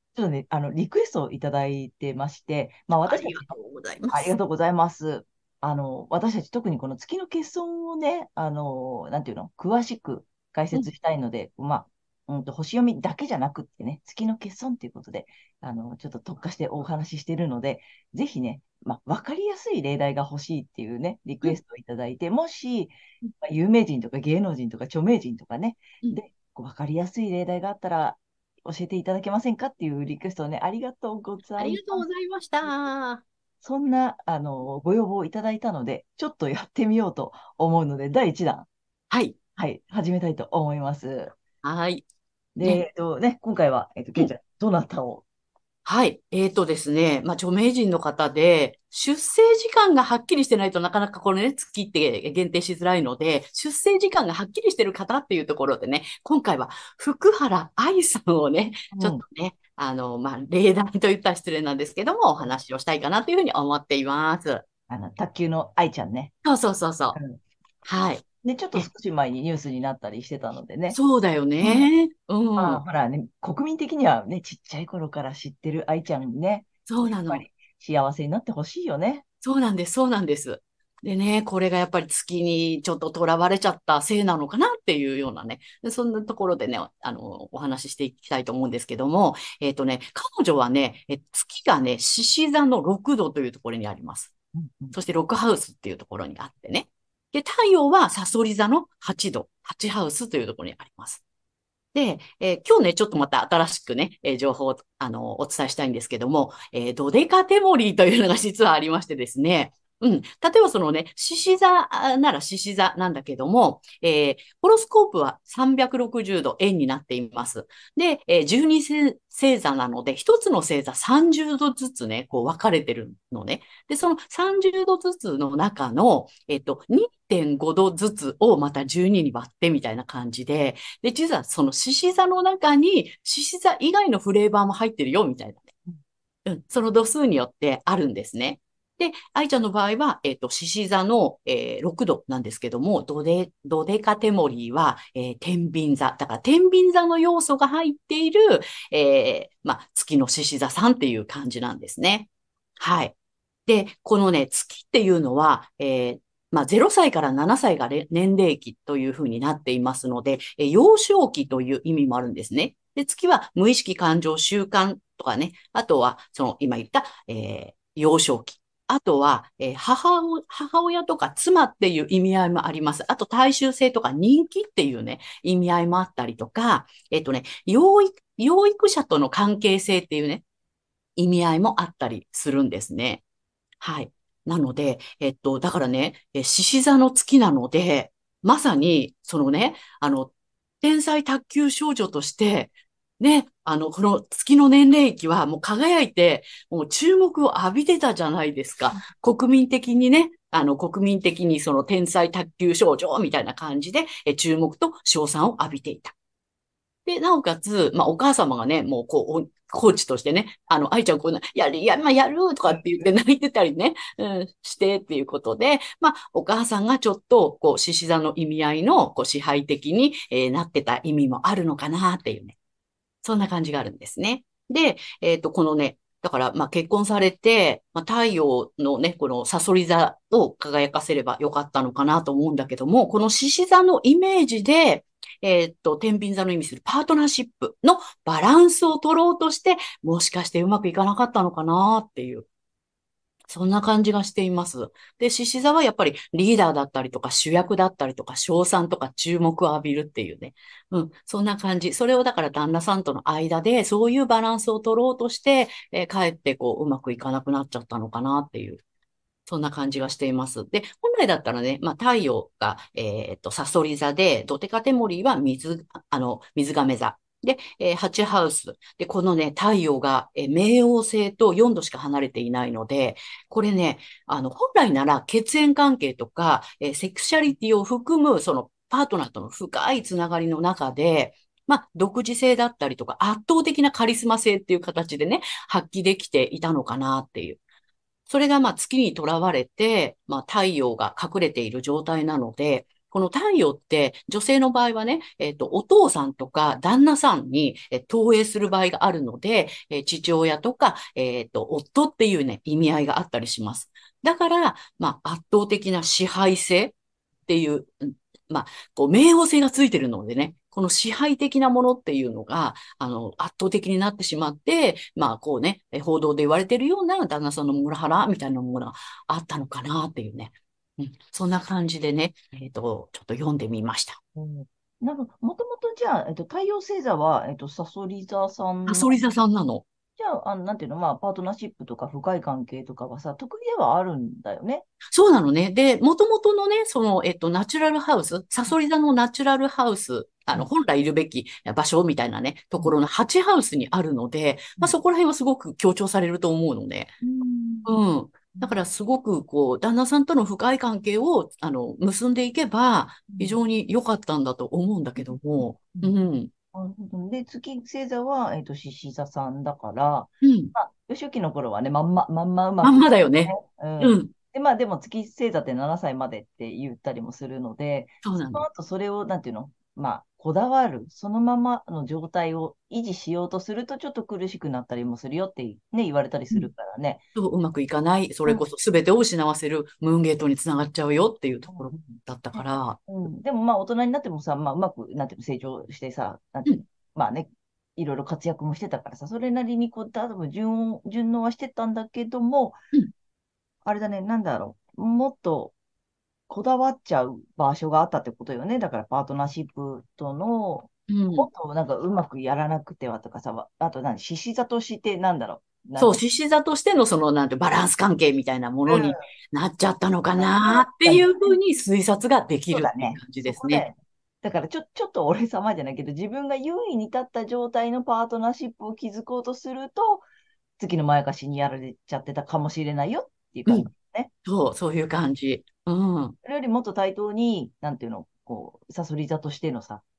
とね、あの、リクエストをいただいてまして、まあ、私たち、ありがとうございます。ありがとうございます。あの、私たち特にこの月の欠損をね、あの、なんていうの、詳しく解説したいので、うん、まあ、うんと、星読みだけじゃなくってね、月の欠損ということで、あの、ちょっと特化してお話ししているので、ぜひね、まあ、わかりやすい例題が欲しいっていうね、リクエストをいただいて、もし、まあ、有名人とか芸能人とか著名人とかね、で、わかりやすい例題があったら、教えていただけませんかっていうリクエストをね、ありがとうございます。ありがとうございました。そんな、あの、ご要望をいただいたので、ちょっとやってみようと思うので、第1弾。はい。はい、始めたいと思います。はい。で、ね、えっとね、今回は、えっと、けいちゃん、どなたを？はい。えっ、ー、とですね。まあ、著名人の方で、出生時間がはっきりしてないとなかなかこれね、月って限定しづらいので、出生時間がはっきりしてる方っていうところでね、今回は福原愛さんをね、ちょっとね、うん、あの、まあ、例題と言ったら失礼なんですけども、お話をしたいかなというふうに思っています。あの、卓球の愛ちゃんね。そうそうそうそう。うん、はい。ね、ちょっと少し前にニュースになったりしてたのでね。そうだよね。うん。まあ、ほらね、国民的にはね、ちっちゃい頃から知ってる愛ちゃんにね。そうなの。幸せになってほしいよね。そうなんです、そうなんです。でね、これがやっぱり月にちょっと囚われちゃったせいなのかなっていうようなね、そんなところでね、あの、お話ししていきたいと思うんですけども、えっ、ー、とね、彼女はね、え月がね、獅子座の6度というところにあります。うんうん、そしてロックハウスっていうところにあってね。で、太陽はサソリ座の8度、8ハウスというところにあります。で、えー、今日ね、ちょっとまた新しくね、えー、情報を、あの、お伝えしたいんですけども、えー、ドデカテモリーというのが実はありましてですね、うん。例えばそのね、獅子座なら獅子座なんだけども、えー、ホロスコープは360度円になっています。で、えー、12星座なので、一つの星座30度ずつね、こう分かれてるのね。で、その30度ずつの中の、えっ、と、2.5度ずつをまた12に割ってみたいな感じで、で、実はその獅子座の中に獅子座以外のフレーバーも入ってるよ、みたいなね。うん、その度数によってあるんですね。で、愛ちゃんの場合は、えっ、ー、と、獅子座の、えー、6度なんですけども、ドデ、ドデカテモリーは、えー、天秤座。だから、天秤座の要素が入っている、えー、まあ、月の獅子座さんっていう感じなんですね。はい。で、このね、月っていうのは、えー、まあ、0歳から7歳が年齢期というふうになっていますので、え幼少期という意味もあるんですね。で、月は無意識感情習慣とかね、あとは、その今言った、えー、幼少期。あとは、えー、母母親とか妻っていう意味合いもあります。あと、大衆性とか人気っていうね、意味合いもあったりとか、えっ、ー、とね、養育、養育者との関係性っていうね、意味合いもあったりするんですね。はい。なので、えっと、だからね、獅子座の月なので、まさに、そのね、あの、天才卓球少女として、ね、あの、この月の年齢期はもう輝いて、もう注目を浴びてたじゃないですか。国民的にね、あの、国民的にその天才卓球少女みたいな感じで、え注目と賞賛を浴びていた。で、なおかつ、まあ、お母様がね、もう、こう、コーチとしてね、あの、愛ちゃんこうやる、や、まあ、やるとかって言って泣いてたりね、うん、してっていうことで、まあ、お母さんがちょっと、こう、獅子座の意味合いの、こう、支配的に、えー、なってた意味もあるのかなっていうね。そんな感じがあるんですね。で、えっ、ー、と、このね、だから、まあ、結婚されて、まあ、太陽のね、このサソリ座を輝かせればよかったのかなと思うんだけども、この獅子座のイメージで、えっ、と、天秤座の意味するパートナーシップのバランスを取ろうとして、もしかしてうまくいかなかったのかなっていう。そんな感じがしています。で、獅子座はやっぱりリーダーだったりとか主役だったりとか賞賛とか注目を浴びるっていうね。うん、そんな感じ。それをだから旦那さんとの間でそういうバランスを取ろうとして、えー、かえってこううまくいかなくなっちゃったのかなっていう。そんな感じがしています。で、本来だったらね、まあ、太陽が、えっ、と、サソリ座で、ドテカテモリーは水、あの、水亀座。で、えー、8ハウス。で、このね、太陽が、えー、冥王星と4度しか離れていないので、これね、あの、本来なら血縁関係とか、えー、セクシャリティを含む、その、パートナーとの深いつながりの中で、まあ、独自性だったりとか、圧倒的なカリスマ性っていう形でね、発揮できていたのかなっていう。それがまあ月にとらわれて、まあ太陽が隠れている状態なので、この太陽って女性の場合はね、えっ、と、お父さんとか旦那さんに、え投影する場合があるので、え父親とか、えっ、と、夫っていうね、意味合いがあったりします。だから、まあ、圧倒的な支配性っていう、まあ、こう、冥王星がついてるのでね、この支配的なものっていうのが、あの、圧倒的になってしまって、まあ、こうね、報道で言われてるような旦那さんのモラハラみたいなものがあったのかなっていうね。うん、そんな感じでね、えっ、ー、と、ちょっと読んでみました。うん、なんか、もともとじゃあ、えっ、と、太陽星座は、えっ、と、サソリ座さん。サソリ座さんなの。じゃあ、あの、なんていうの、まあ、パートナーシップとか深い関係とかはさ、得意ではあるんだよね。そうなのね。で、もともとのね、その、えっと、ナチュラルハウス、サソリ座のナチュラルハウス、あの、本来いるべき場所みたいなね、ところの8ハウスにあるので、まあ、そこら辺はすごく強調されると思うので、うん、うん。だからすごくこう、旦那さんとの深い関係を、あの、結んでいけば、非常に良かったんだと思うんだけども、うん。で、月星座は、えっ、ー、と、獅子座さんだから、うん。まあ、初期の頃はね、まんま、まんまうまく、まんまだよね。うん。うん、で、まあ、でも月星座って7歳までって言ったりもするので、そうなんその後それを、なんていうの、まあ、こだわる、そのままの状態を維持しようとすると、ちょっと苦しくなったりもするよって、ね、言われたりするからね。うん、うまくいかない、それこそ全てを失わせるムーンゲートにつながっちゃうよっていうところだったから。うん、うん、でもまあ大人になってもさ、まあうまく、なんていうの、成長してさ、なんていうの、うん、まあね、いろいろ活躍もしてたからさ、それなりにこう、多分順順応はしてたんだけども、あれだね、なんだろう、もっとこだわっちゃう場所があったってことよね。だからパートナーシップとの、うん、もっとなんかうまくやらなくてはとかさ、あと何、獅子座としてなんだろう？そう、獅子座としてのその、なんてバランス関係みたいなものになっちゃったのかなっていうふうに推察ができる感じですね。だからちょ、ちょっと俺様じゃないけど、自分が優位に立った状態のパートナーシップを築こうとすると、月のまやかしにやられちゃってたかもしれないよっていう感じね、うん。そう、そういう感じ。うん。それよりもっと対等に、なんていうの、こう、サソリ座としてのさ、